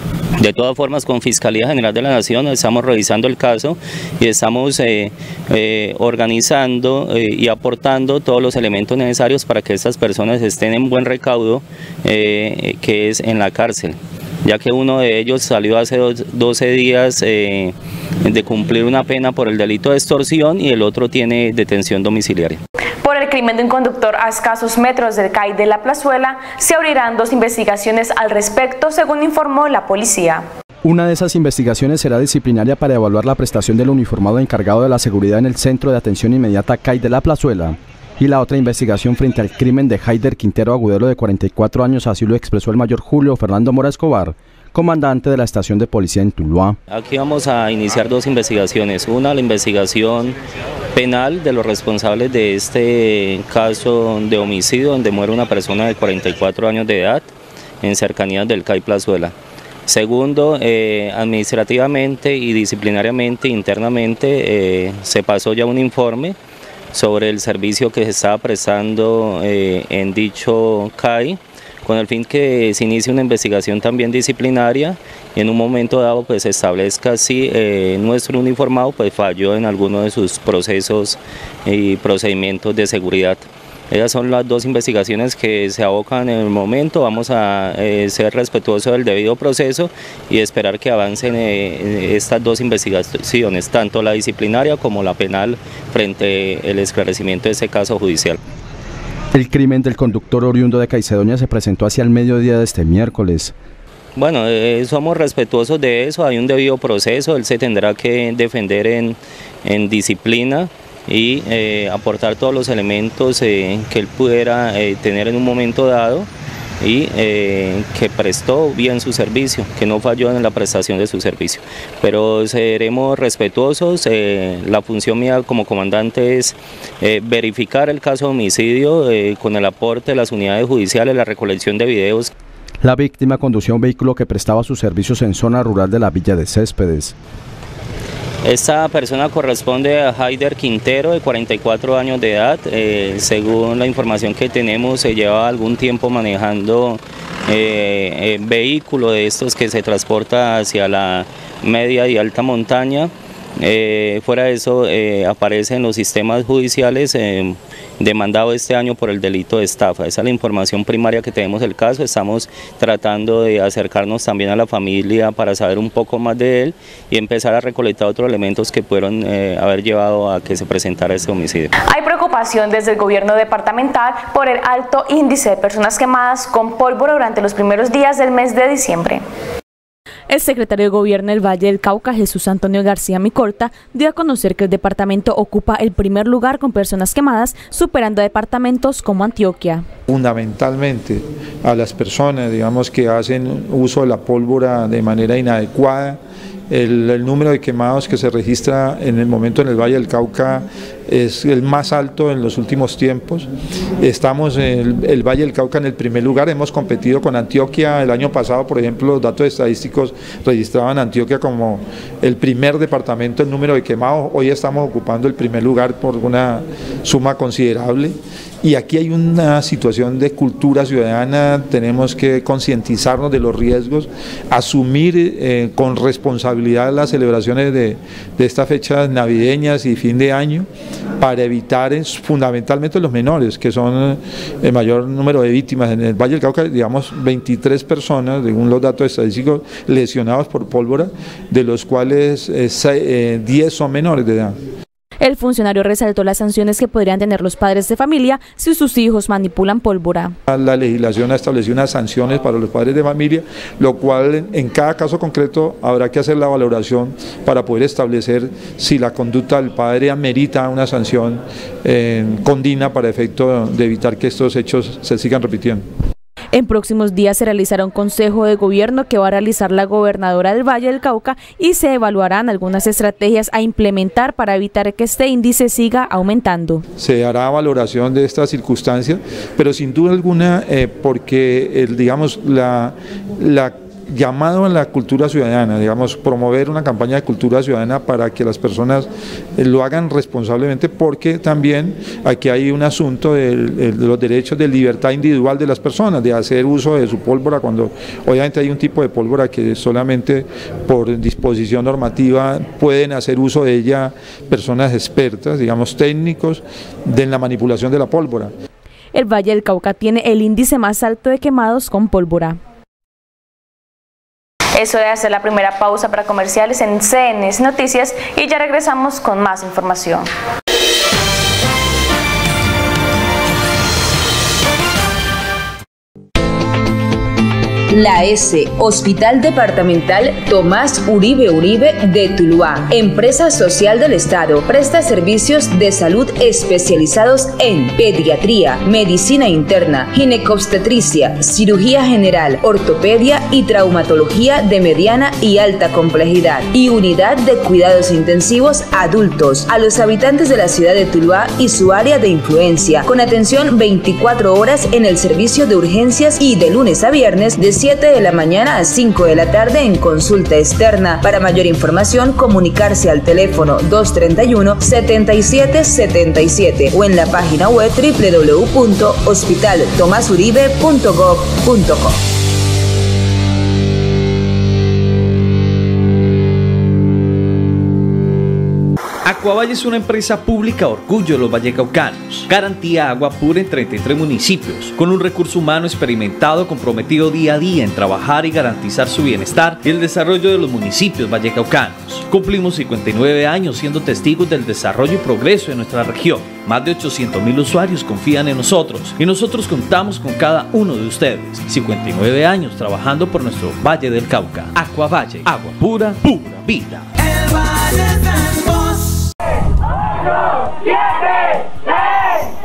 De todas formas, con Fiscalía General de la Nación estamos revisando el caso y estamos eh, eh, organizando eh, y aportando todos los elementos necesarios para que estas personas estén en buen recaudo, que es en la cárcel ya que uno de ellos salió hace 12 días de cumplir una pena por el delito de extorsión y el otro tiene detención domiciliaria el crimen de un conductor a escasos metros del CAI de la Plazuela, se abrirán dos investigaciones al respecto, según informó la policía. Una de esas investigaciones será disciplinaria para evaluar la prestación del uniformado encargado de la seguridad en el Centro de Atención Inmediata CAI de la Plazuela. Y la otra investigación frente al crimen de Haider Quintero Agudelo de 44 años, así lo expresó el mayor Julio Fernando Mora Escobar, comandante de la estación de policía en Tuluá. Aquí vamos a iniciar dos investigaciones. Una, la investigación penal de los responsables de este caso de homicidio donde muere una persona de 44 años de edad en cercanías del CAI Plazuela. Segundo, eh, administrativamente y disciplinariamente, internamente, eh, se pasó ya un informe sobre el servicio que se estaba prestando eh, en dicho CAI con el fin que se inicie una investigación también disciplinaria y en un momento dado pues se establezca si eh, nuestro uniformado pues falló en alguno de sus procesos y procedimientos de seguridad. Esas son las dos investigaciones que se abocan en el momento. Vamos a eh, ser respetuosos del debido proceso y esperar que avancen eh, estas dos investigaciones, tanto la disciplinaria como la penal, frente al esclarecimiento de ese caso judicial. El crimen del conductor oriundo de Caicedoña se presentó hacia el mediodía de este miércoles. Bueno, eh, somos respetuosos de eso, hay un debido proceso, él se tendrá que defender en, disciplina y eh, aportar todos los elementos eh, que él pudiera tener en un momento dado y eh, que prestó bien su servicio, que no falló en la prestación de su servicio. Pero seremos respetuosos, eh, la función mía como comandante es eh, verificar el caso de homicidio con el aporte de las unidades judiciales, la recolección de videos. La víctima conducía un vehículo que prestaba sus servicios en zona rural de la villa de Céspedes. Esta persona corresponde a Haider Quintero, de 44 años de edad. Eh, según la información que tenemos, se lleva algún tiempo manejando eh, eh, vehículo de estos que se transporta hacia la media y alta montaña. fuera de eso, aparece en los sistemas judiciales demandado este año por el delito de estafa. Esa es la información primaria que tenemos del caso. Estamos tratando de acercarnos también a la familia para saber un poco más de él y empezar a recolectar otros elementos que pudieron eh, haber llevado a que se presentara este homicidio. Hay preocupación desde el gobierno departamental por el alto índice de personas quemadas con pólvora durante los primeros días del mes de diciembre. El secretario de Gobierno del Valle del Cauca, Jesús Antonio García Micorta, dio a conocer que el departamento ocupa el primer lugar con personas quemadas, superando a departamentos como Antioquia. Fundamentalmente a las personas, digamos, que hacen uso de la pólvora de manera inadecuada, el, número de quemados que se registra en el momento en el Valle del Cauca es el más alto en los últimos tiempos. Estamos en el, Valle del Cauca en el primer lugar, hemos competido con Antioquia. El año pasado, por ejemplo, los datos estadísticos registraban Antioquia como el primer departamento en número de quemados, hoy estamos ocupando el primer lugar por una suma considerable y aquí hay una situación de cultura ciudadana, tenemos que concientizarnos de los riesgos, asumir eh, con responsabilidad las celebraciones de, estas fechas navideñas y fin de año para evitar fundamentalmente los menores, que son el mayor número de víctimas. En el Valle del Cauca, digamos, 23 personas, según los datos estadísticos, lesionados por pólvora, de los cuales 10 eh, eh, son menores de edad. El funcionario resaltó las sanciones que podrían tener los padres de familia si sus hijos manipulan pólvora. La legislación ha establecido unas sanciones para los padres de familia, lo cual en cada caso concreto habrá que hacer la valoración para poder establecer si la conducta del padre amerita una sanción eh, condina para efecto de evitar que estos hechos se sigan repitiendo. En próximos días se realizará un consejo de gobierno que va a realizar la gobernadora del Valle del Cauca y se evaluarán algunas estrategias a implementar para evitar que este índice siga aumentando. Se hará valoración de estas circunstancias, pero sin duda alguna, eh, porque digamos la, la llamado a la cultura ciudadana, digamos, promover una campaña de cultura ciudadana para que las personas eh, lo hagan responsablemente, porque también aquí hay un asunto de, los derechos de libertad individual de las personas, de hacer uso de su pólvora, cuando obviamente hay un tipo de pólvora que solamente por disposición normativa pueden hacer uso de ella personas expertas, digamos, técnicos de la manipulación de la pólvora. El Valle del Cauca tiene el índice más alto de quemados con pólvora. Eso de hacer la primera pausa para comerciales en CNS Noticias y ya regresamos con más información. La S, Hospital Departamental Tomás Uribe Uribe de Tuluá, empresa social del Estado, presta servicios de salud especializados en pediatría, medicina interna, ginecobstetricia, cirugía general, ortopedia y traumatología de mediana y alta complejidad y unidad de cuidados intensivos adultos a los habitantes de la ciudad de Tuluá y su área de influencia, con atención 24 horas en el servicio de urgencias y de lunes a viernes de 7 de la mañana a 5 de la tarde en consulta externa. Para mayor información, comunicarse al teléfono 231-7777 o en la página web www.hospitaltomasuribe.gov.co. Acuavalle es una empresa pública orgullo de los vallecaucanos. Garantía agua pura en 33 municipios, con un recurso humano experimentado comprometido día a día en trabajar y garantizar su bienestar y el desarrollo de los municipios vallecaucanos. Cumplimos 59 años siendo testigos del desarrollo y progreso de nuestra región. Más de 800 mil usuarios confían en nosotros y nosotros contamos con cada uno de ustedes. 59 años trabajando por nuestro Valle del Cauca. Valle, agua pura, pura vida.